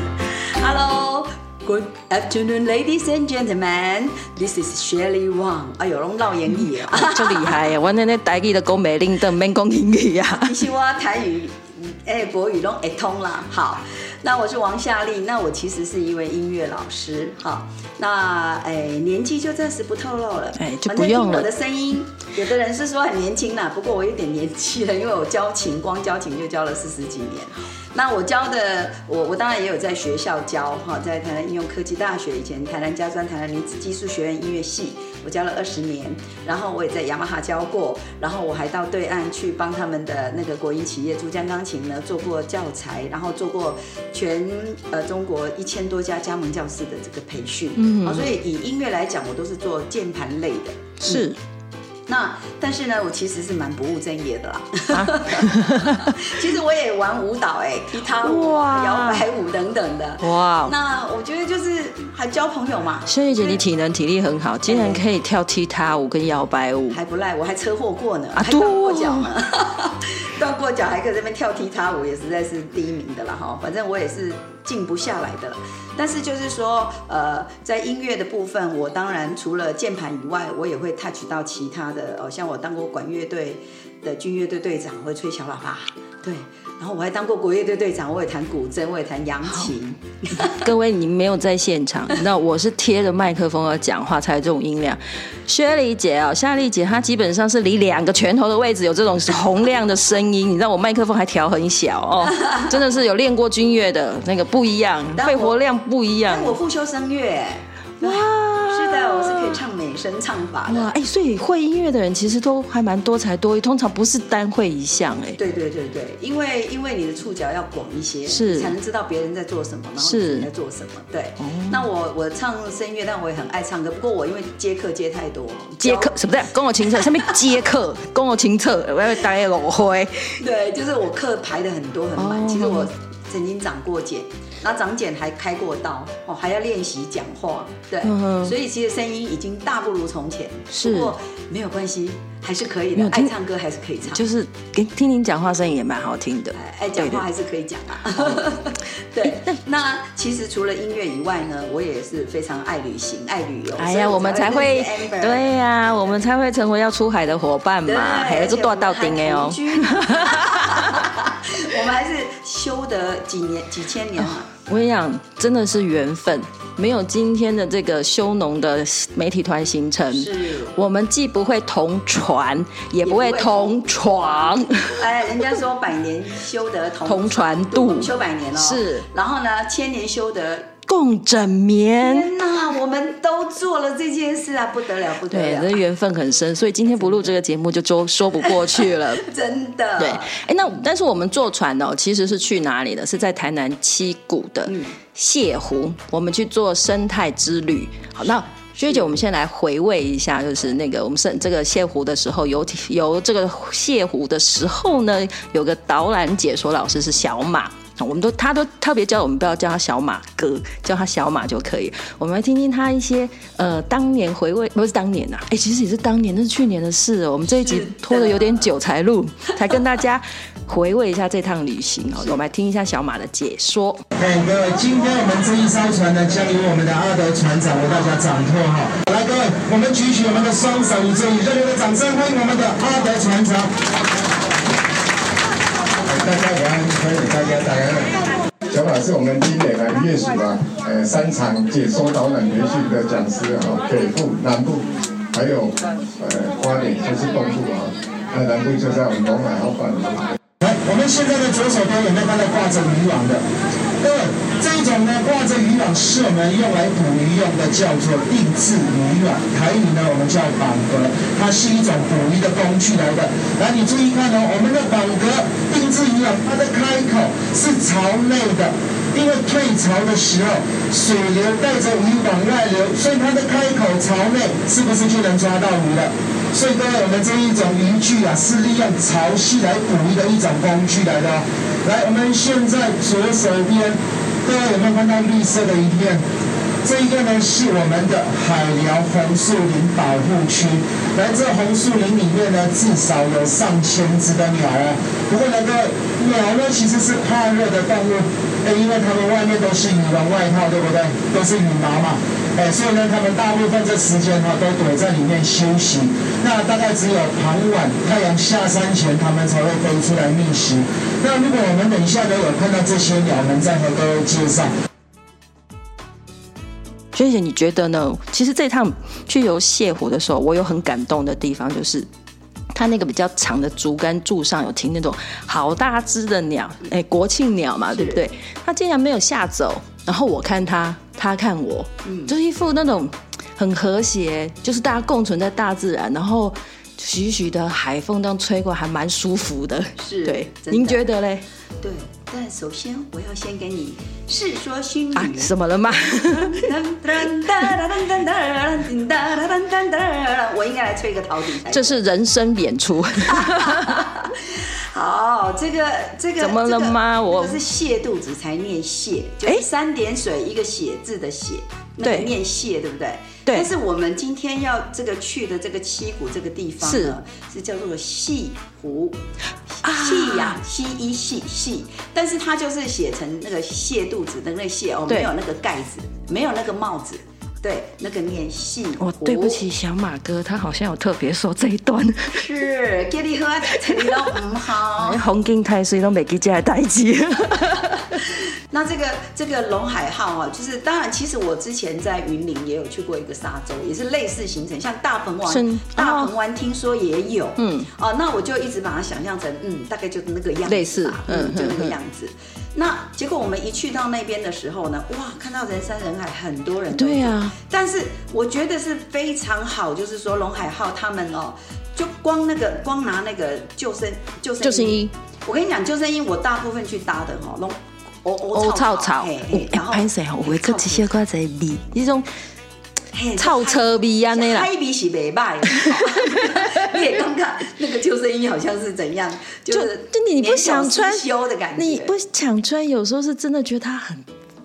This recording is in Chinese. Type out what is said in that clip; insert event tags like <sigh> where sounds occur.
Hello, good afternoon, ladies and gentlemen. This is Shirley Wang. 哎呦，拢绕英语 <laughs> 啊！就厉害呀！我那那台语的讲美令的，免讲英语啊呀。其实我台语、哎国语拢会通啦。好，那我是王夏丽，那我其实是一位音乐老师。好，那哎年纪就暂时不透露了，哎就不用了反正听我的声音，有的人是说很年轻啦，不过我有点年纪了，因为我教琴，光教琴就教了四十几年。那我教的，我我当然也有在学校教哈，在台南应用科技大学以前，台南家专台南林子技术学院音乐系，我教了二十年，然后我也在雅马哈教过，然后我还到对岸去帮他们的那个国营企业珠江钢琴呢做过教材，然后做过全呃中国一千多家加盟教室的这个培训，嗯，所以以音乐来讲，我都是做键盘类的。是那但是呢，我其实是蛮不务正业的啦。啊， <laughs> 其实我也玩舞蹈、哎，踢踏舞、哇摇摆舞等等的。哇，那我觉得就是还交朋友嘛，轩怡姐，你体能体力很好，竟然哎可以跳踢踏舞跟摇摆舞，还不赖，我还车祸过呢，啊还断过对脚呢， <laughs> 断过脚还可以在那边跳踢踏舞，也实在是第一名的了哈。反正我也是静不下来的，但是就是说，呃，在音乐的部分，我当然除了键盘以外，我也会 touch 到其他的，哦，像我当过管乐队的军乐队队长，我会吹小喇叭，对，然后我还当过国乐队队长，我也弹古筝，我也弹扬琴，各位，你没有在现场，那我是贴着麦克风而讲话才有这种音量。薛丽姐哦，夏丽姐她基本上是离两个拳头的位置有这种洪亮的声音，你知道我麦克风还调很小 <laughs> 哦，真的是有练过军乐的那个不一样，但肺我活量不一样但。我复修声乐，哇，是的，我是可以唱美声唱法哇，的。哎、所以会音乐的人其实都还蛮多才多艺，通常不是单会一项哎、对对对对，因为因为你的触角要广一些，是你才能知道别人在做什么，然后是哦自己在做什么。对，那我我唱声乐，但我也很爱唱歌。不过我因为接客接太多，接客教什么的，跟我清澈，上面接客，跟我清澈，我要打给老灰。对，就是我课排的很多很满。哦其实我曾经长过茧，然后长茧还开过刀，哦，还要练习讲话，对，嗯哼所以其实声音已经大不如从前。是不过没有关系，还是可以没的有，爱听唱歌还是可以唱。就是给听您讲话声音也蛮好听的，哎，讲对话还是可以讲啊。 <laughs> 对，那其实除了音乐以外呢，我也是非常爱旅行、爱旅游。哎呀，我们才会对呀、我们才会成为要出海的伙伴嘛，还有就多到顶哎哦。 <laughs> 我们还是修得几年、几千年嘛。我跟你讲，真的是缘分，没有今天的这个修农的媒体团行程，是，我们既不会同船，也不会也不会同哦同床，哎，人家说百年修得同同船我渡们，修百年哦。是，然后呢，千年修得。共枕眠。天哪，我们都做了这件事啊，不得了，不得对，这了，缘分很深，所以今天不录这个节目就说说不过去了。真的。对，哎，那但是我们坐船哦，其实是去哪里的？是在台南七股的泻湖，我们去做生态之旅。好，那。薛姐，我们先来回味一下，就是那个我们是这个泻湖的时候，游艇游这个泻湖的时候呢，有个导览解说老师是小马，我们都他都特别教我们不要叫他小马哥，叫他小马就可以。我们来听听他一些呃当年回味，不是当年呐、啊，哎、其实也是当年，那是去年的事哦。我们这一集是的拖的有点久。久才录，才跟大家回味一下这趟旅行哦。我们来听一下小马的解说。哎，各位，今天我们这一艘船呢，将由我们的阿德船长为大家掌舵哈。来，各位，我们举起我们的双手，以最热烈的掌声欢迎我们的阿德船长。大家午安，欢迎大家，大家。小马是我们金美南乐署啊，呃，三场解说导览培训的讲师啊，北部、南部，还有呃花莲就是东部啊，那南部就在我们龙海好板。来，我们现在的左手边有没有看到挂着渔网的？各位，这一种呢挂着渔网是我们用来捕鱼用的，叫做定制渔网。台语呢我们叫网格，它是一种捕鱼的工具来的。来，你注意看哦，我们的网格定制渔网，它的开口是朝内的，因为退潮的时候水流带着鱼往外流，所以它的开口朝内，是不是就能抓到鱼了？所以各位，我们这一种渔具啊，是利用潮汐来捕鱼的一种工具来的哦。来，我们现在左手边，各位有没有看到绿色的一片？这一个呢是我们的海寮红树林保护区。来，这红树林里面呢，至少有上千只的鸟哦。不过呢，各位，鸟呢其实是怕热的动物，哎，因为它们外面都是羽绒外套，对不对？都是羽毛嘛。哎，所以呢，他们大部分这时间哈、都躲在里面休息。那大概只有傍晚太阳下山前，他们才会飞出来觅食。那如果我们等一下呢有看到这些鸟，我们再和各位介绍。学姐，你觉得呢？其实这趟去游泻湖的时候，我有很感动的地方，就是它那个比较长的竹竿柱上有停那种好大只的鸟，哎，国庆鸟嘛，对不对？它竟然没有吓走，然后我看它，它看我，就是一副那种很和谐，就是大家共存在大自然，然后徐徐的海风这样吹过，还蛮舒服的。是对，真的您觉得嘞？对，但首先我要先给你世说新语啊，什么了吗？ <laughs> 我应该来吹一个陶笛才这是人生演 <laughs> 出。好，这个这个怎么了吗这个我这个是泻肚子才念泻，就是哎三点水一个写字的写，那个对念泻，对不对？对但是我们今天要这个去的这个七股这个地方呢，是叫做西湖，啊戏呀、西一戏戏，但是它就是写成那个泻肚子的那个泻哦，对没有那个盖子，没有那个帽子，对，那个念戏我湖。哦对不起小马哥，他好像有特别说这一段。是，给你喝，这里都唔好。红景太水都没记这个代志。 <laughs> 那这个这个龙海号啊，就是当然，其实我之前在云林也有去过一个沙洲，也是类似行程，像大鹏是湾，大鹏湾听说也有，嗯嗯，哦，那我就一直把它想象成，嗯，大概就是那个样子吧，类似嗯嗯，就那嗯个嗯样子。那结果我们一去到那边的时候呢，哇，看到人山人海，很多人都对有啊，但是我觉得是非常好，就是说龙海号他们哦，就光那个光拿那个救生救生救生衣，我跟你讲救生衣，我大部分去搭的哈、哦，龙我哦，我臭臭嘿，有嘿哎然后歹势吼，有个一些瓜子味，那种嘿臭车味安尼啦。海比是袂 <laughs> 歹，哦你也刚刚那个救生衣好像是怎样，就是就你你不想穿修的感觉，你不想穿，有时候是真的觉得它很